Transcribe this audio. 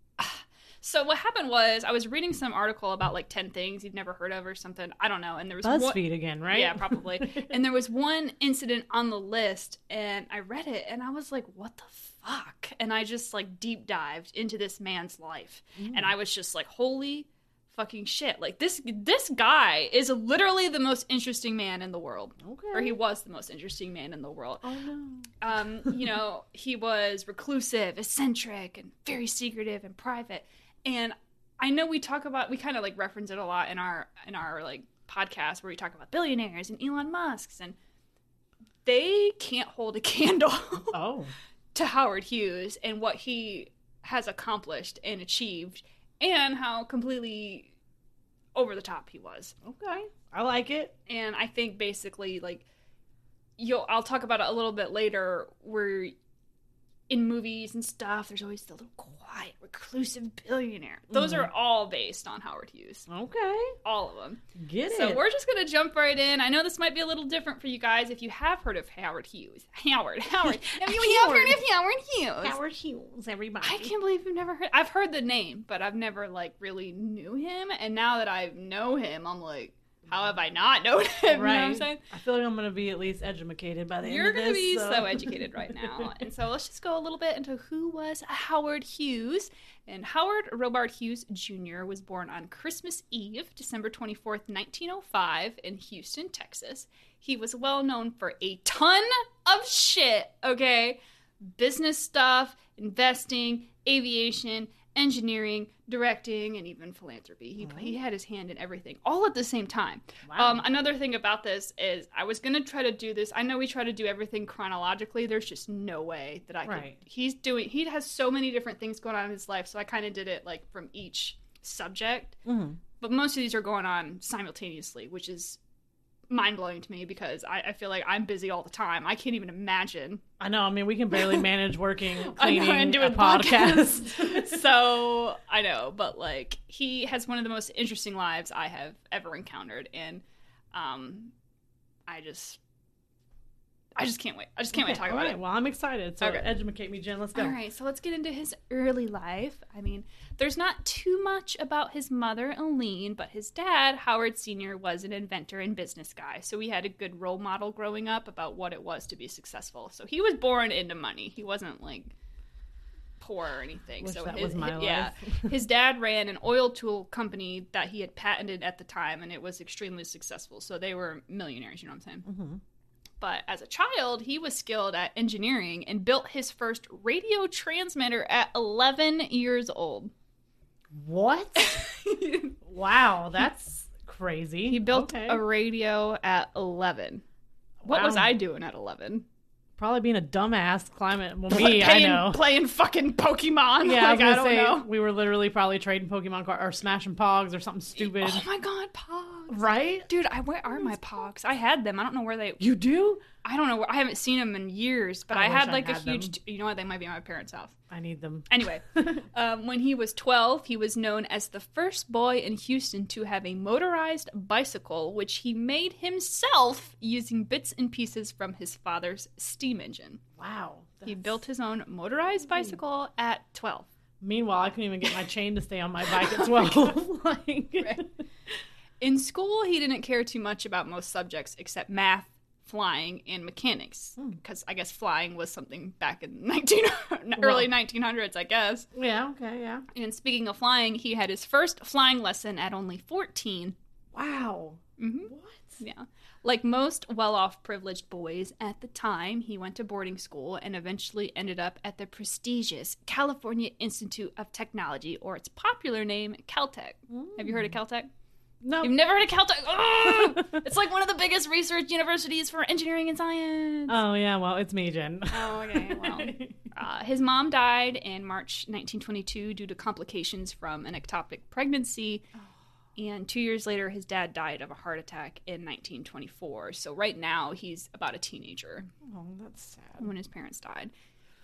so what happened was I was reading some article about like 10 things you've never heard of or something. I don't know. And there was one- BuzzFeed again, right? Yeah, probably. and there was one incident on the list, and I read it, and I was like, "What the fuck?" And I just like deep dived into this man's life, Hmm. and I was just like, "Holy fucking shit!" Like this this guy is literally the most interesting man in the world, okay. or he was the most interesting man in the world. Oh no. Um, you know, he was reclusive, eccentric, and very secretive and private. And I know we talk about we kind of like reference it a lot in our in our like podcast where we talk about billionaires and Elon Musk's and they can't hold a candle Oh. to Howard Hughes and what he has accomplished and achieved and how completely over the top he was Okay. I like it. and I think basically like you'll I'll talk about it a little bit later where in movies and stuff there's always the little quiet reclusive billionaire. Those Mm-hmm. are all based on Howard Hughes. Okay. All of them. Get So it. we're just going to jump right in. I know this might be a little different for you guys if you have heard of Howard Hughes. Howard, Howard. If you have heard of Howard Hughes. Howard Hughes, everybody. I can't believe you've never heard I've heard the name, but I've never like really knew him and now that I know him, I'm like how have I not known him? You know what I'm Right. saying? I feel like I'm gonna be at least educated by the You're end of going to this, be so. educated right now. And so let's just go a little bit into who was Howard Hughes. And Howard Robart Hughes Jr. was born on Christmas Eve, December 24th, 1905, in Houston, Texas. He was well known for a ton of shit, okay? Business stuff, investing, aviation, engineering, directing, and even philanthropy. He, he Oh. had his hand in everything all at the same time. Wow. Um, another thing about this is I was gonna try to do this. I know we try to do everything chronologically. There's just no way that I Right. could. He's doing. He has so many different things going on in his life, so I kind of did it like from each subject. Mhm. But most of these are going on simultaneously, which is mind blowing to me because I, I feel like I'm busy all the time. I can't even imagine. I know. I mean, we can barely manage working, I know, cleaning, and doing a podcast. so I know, but like he has one of the most interesting lives I have ever encountered, and um, I just I just can't wait. I just can't wait to talk All about right, it. Well, I'm excited. So Okay. educate me, Jen. Let's go. All right, so let's get into his early life. I mean, there's not too much about his mother, Aline, but his dad, Howard Sr., was an inventor and business guy. So he had a good role model growing up about what it was to be successful. So he was born into money. He wasn't like poor or anything. Wish so that his, was my yeah, his dad ran an oil tool company that he had patented at the time, and it was extremely successful. So they were millionaires. You know what I'm saying? Mm-hmm. But as a child, he was skilled at engineering and built his first radio transmitter at 11 years old. What? wow, that's crazy. he built Okay. a radio at 11. What was Wow. I doing at 11? probably being a dumbass climate. Well, me, I playing, know. Playing fucking Pokemon. Yeah, like, I I, was don't gonna say know. we were literally probably trading Pokemon cards or smashing Pogs or something stupid, Oh my god, Pogs. right? Dude, I where are my Pogs? I had them. I don't know where they. You do? I don't know. Where, I haven't seen them in years. But I I, wish had I like a had them. huge. You know what? They might be at my parents' house. I need them. Anyway, um, when he was 12, he was known as the first boy in Houston to have a motorized bicycle, which he made himself using bits and pieces from his father's steam engine. Wow. He that's- built his own motorized bicycle at 12. Meanwhile, I couldn't even get my chain to stay on my bike as well. like, In school, he didn't care too much about most subjects except math, flying, and mechanics, Hmm. because I guess flying was something back in 19 early 1900s, I guess. yeah. Okay. Yeah. And speaking of flying, he had his first flying lesson at only 14. Wow. hmm What? Yeah. Like most well off privileged boys at the time, he went to boarding school and eventually ended up at the prestigious California Institute of Technology, or its popular name, Caltech. Have you heard of Caltech? Mm. No. You've never heard of Caltech? Ugh! it's like one of the biggest research universities for engineering and science. Oh yeah. Well, it's me, Jen. oh, okay. Well, uh, his mom died in March 1922 due to complications from an ectopic pregnancy. And two years later, his dad died of a heart attack in 1924. So, right now, he's about a teenager oh, that's sad. when his parents died.